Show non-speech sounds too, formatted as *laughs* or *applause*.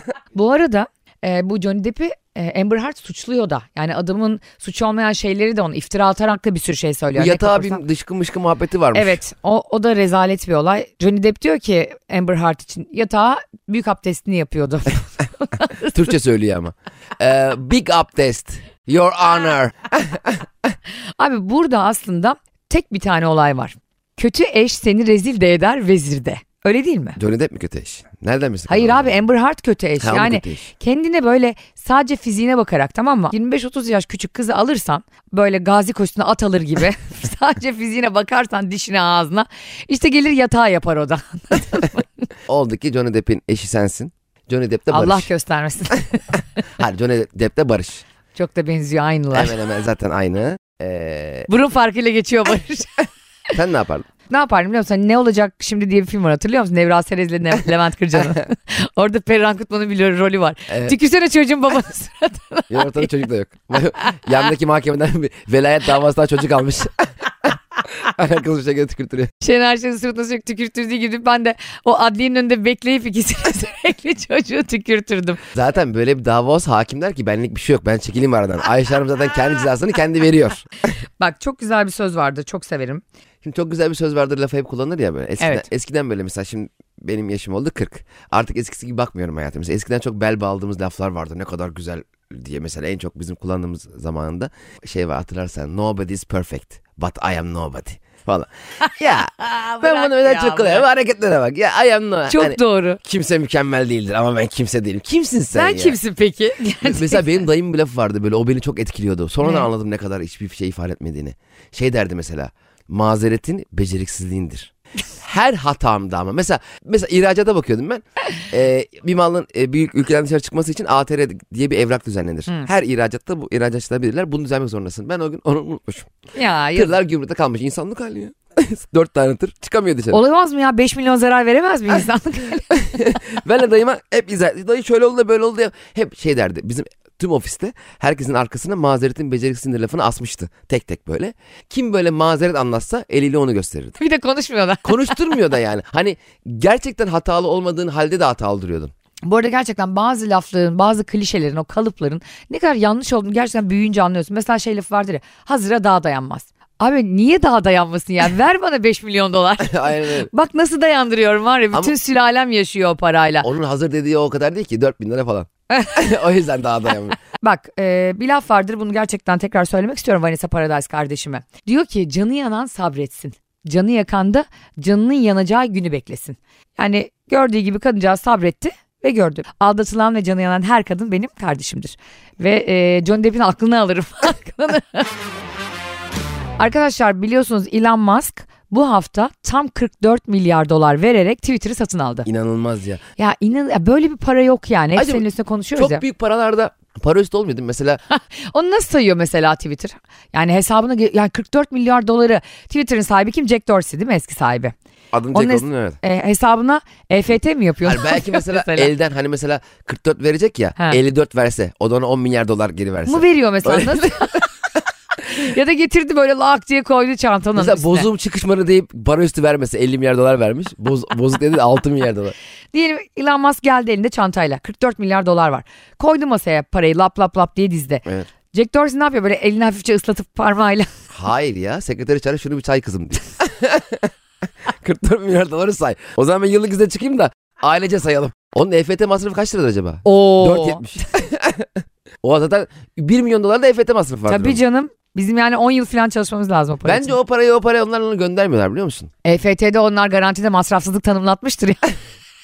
Bu arada e, bu Johnny Depp'i e, Amber Heard suçluyor da. Yani adamın suçu olmayan şeyleri de onu iftira atarak da bir sürü şey Bu söylüyor. Ne yatağa korsan- bir dışkı mışkı muhabbeti varmış. Evet o, o da rezalet bir olay. Johnny Depp diyor ki Amber Heard için yatağa büyük abdestini *laughs* yapıyordu. Türkçe söylüyor *laughs* ama. Ee, big up test. Your honor. Abi burada aslında tek bir tane olay var. Kötü eş seni rezil de eder vezir de. Öyle değil mi? Johnny Depp mi kötü eş? Nereden bilsin? Hayır kadın? abi Amber Heard kötü eş. Ha, o mu yani kötü eş? kendine böyle sadece fiziğine bakarak tamam mı? 25-30 yaş küçük kızı alırsan böyle gazi koşusuna at alır *laughs* gibi *laughs* sadece fiziğine bakarsan dişine ağzına işte gelir yatağa yapar o da. Oldu ki Johnny Depp'in eşi sensin. Johnny Depp de Barış. Allah göstermesin. *laughs* Hayır Johnny Depp de Barış. Çok da benziyor aynılar. Hemen hemen zaten aynı. Ee, Burun farkıyla geçiyor *laughs* Barış. sen ne yapardın? ne yapardım biliyor musun? Hani Ne olacak şimdi diye bir film var hatırlıyor musun? Nevra Serez'le Ne- *laughs* Levent Kırcan'ın. *laughs* Orada Perran Kutman'ın bir rolü var. Evet. Tükürsene *laughs* çocuğun babası. *laughs* Bir ortada çocuk da yok. *laughs* Yandaki mahkemeden bir velayet davasından *laughs* çocuk almış. Alakasız bir şekilde tükürtülüyor. Şener Şen'in suratına sürekli tükürtürdüğü gibi ben de o adliyenin önünde bekleyip ikisini *laughs* sürekli çocuğu tükürtürdüm. Zaten böyle bir dava olsa hakim der ki benlik bir şey yok ben çekileyim aradan. Ayşe Hanım zaten kendi cezasını kendi veriyor. Bak çok güzel bir söz vardı çok severim. Şimdi çok güzel bir söz vardır lafı hep kullanır ya böyle. Eskiden, Evet. eskiden böyle mesela şimdi benim yaşım oldu 40. Artık eskisi gibi bakmıyorum hayatıma. Mesela eskiden çok bel bağladığımız laflar vardı. Ne kadar güzel diye mesela en çok bizim kullandığımız zamanında şey var hatırlarsan nobody is perfect but I am nobody *laughs* falan. ya ben bunu öyle çok kullanıyorum. Hareketlere bak. Ya I am nobody. Çok Hani doğru. kimse mükemmel değildir ama ben kimse değilim. Kimsin sen, Sen ya? kimsin peki? *laughs* Mesela benim dayımın bir lafı vardı böyle o beni çok etkiliyordu. Sonradan Ne? anladım ne kadar hiçbir şey ifade etmediğini. Şey derdi mesela mazeretin beceriksizliğindir. Her hatamda ama mesela mesela ihracata bakıyordum ben. Ee, bir malın e, büyük ülkeden dışarı çıkması için ATR diye bir evrak düzenlenir. Her ihracatta bu ihracatçılar bilirler bunu düzenlemek zorundasın. Ben o gün onu unutmuşum. ya, ya Tırlar gümrükte kalmış insanlık hali ya. *laughs* Dört tane tır çıkamıyor dışarı. Olamaz mı ya? 5 milyon zarar *laughs* veremez mi insanlık? ben de dayıma hep izah Dayı şöyle oldu da böyle oldu ya. Hep şey derdi. Bizim tüm ofiste herkesin arkasına mazeretin becerisi sinir lafını asmıştı. Tek tek böyle. Kim böyle mazeret anlatsa eliyle onu gösterirdi. *laughs* bir de konuşmuyorlar. Konuşturmuyor da yani. Hani gerçekten hatalı olmadığın halde de hatalı duruyordun. Bu arada gerçekten bazı lafların, bazı klişelerin, o kalıpların ne kadar yanlış olduğunu gerçekten büyüyünce anlıyorsun. Mesela şey lafı vardır ya, hazıra daha dayanmaz. Abi niye daha dayanmasın ya? Ver bana 5 milyon *laughs* dolar. *laughs* Aynen öyle. Bak nasıl dayandırıyorum var ya bütün Ama- sülalem yaşıyor o parayla. Onun hazır dediği o kadar değil ki 4000 *laughs* lira falan. o yüzden daha dayanmıyor. Bak e, bir laf vardır bunu gerçekten tekrar söylemek istiyorum Vanessa Paradise kardeşime. Diyor ki canı yanan sabretsin. Canı yakan da canının yanacağı günü beklesin. Yani gördüğü gibi kadıncağız sabretti ve gördü. Aldatılan ve canı yanan her kadın benim kardeşimdir. Ve e, Johnny Depp'in aklını alırım. *laughs* Aklını. Arkadaşlar biliyorsunuz Elon Musk bu hafta tam 44 milyar dolar vererek Twitter'ı satın aldı. İnanılmaz ya. Ya inan ya böyle bir para yok yani. Hep Acaba- senin üstüne konuşuyoruz Çok ya. büyük paralarda para üstü olmuyor değil *laughs* mi? Mesela Onu nasıl sayıyor mesela Twitter? Yani hesabına gir- yani 44 milyar doları Twitter'ın sahibi kim? Jack Dorsey değil mi eski sahibi? adını Onun tek es- *laughs* olduğunu evet. E, hesabına EFT mi yapıyor? *laughs* Hani belki mesela, elden hani mesela 44 verecek ya Ha. 54 verse o da ona 10 milyar dolar geri verse. Mu veriyor mesela Öyle- nasıl? *laughs* ya da getirdi böyle lak diye koydu çantanın Mesela üstüne. bozum çıkışmanı deyip para üstü vermese 50 milyar dolar vermiş. Boz, *laughs* bozuk dedi de 6 milyar dolar. Diyelim Elon Musk geldi elinde çantayla 44 milyar dolar var. Koydu masaya parayı lap lap lap diye dizdi. Evet. Jack Dorsey ne yapıyor böyle elini hafifçe ıslatıp parmağıyla. Hayır ya sekreteri çağır şunu bir çay kızım *laughs* diyor. 44 milyar doları say. O zaman ben yıllık izne çıkayım da ailece sayalım. Onun EFT masrafı kaç liradır acaba? Oo. *laughs* 4.70. o zaten 1 milyon dolar da EFT masrafı vardır. Tabii onun. canım. Bizim yani 10 yıl falan çalışmamız lazım o para için. Bence o parayı o parayı onlar ona göndermiyorlar biliyor musun? EFT'de E onlar garantide masrafsızlık tanımlatmıştır ya.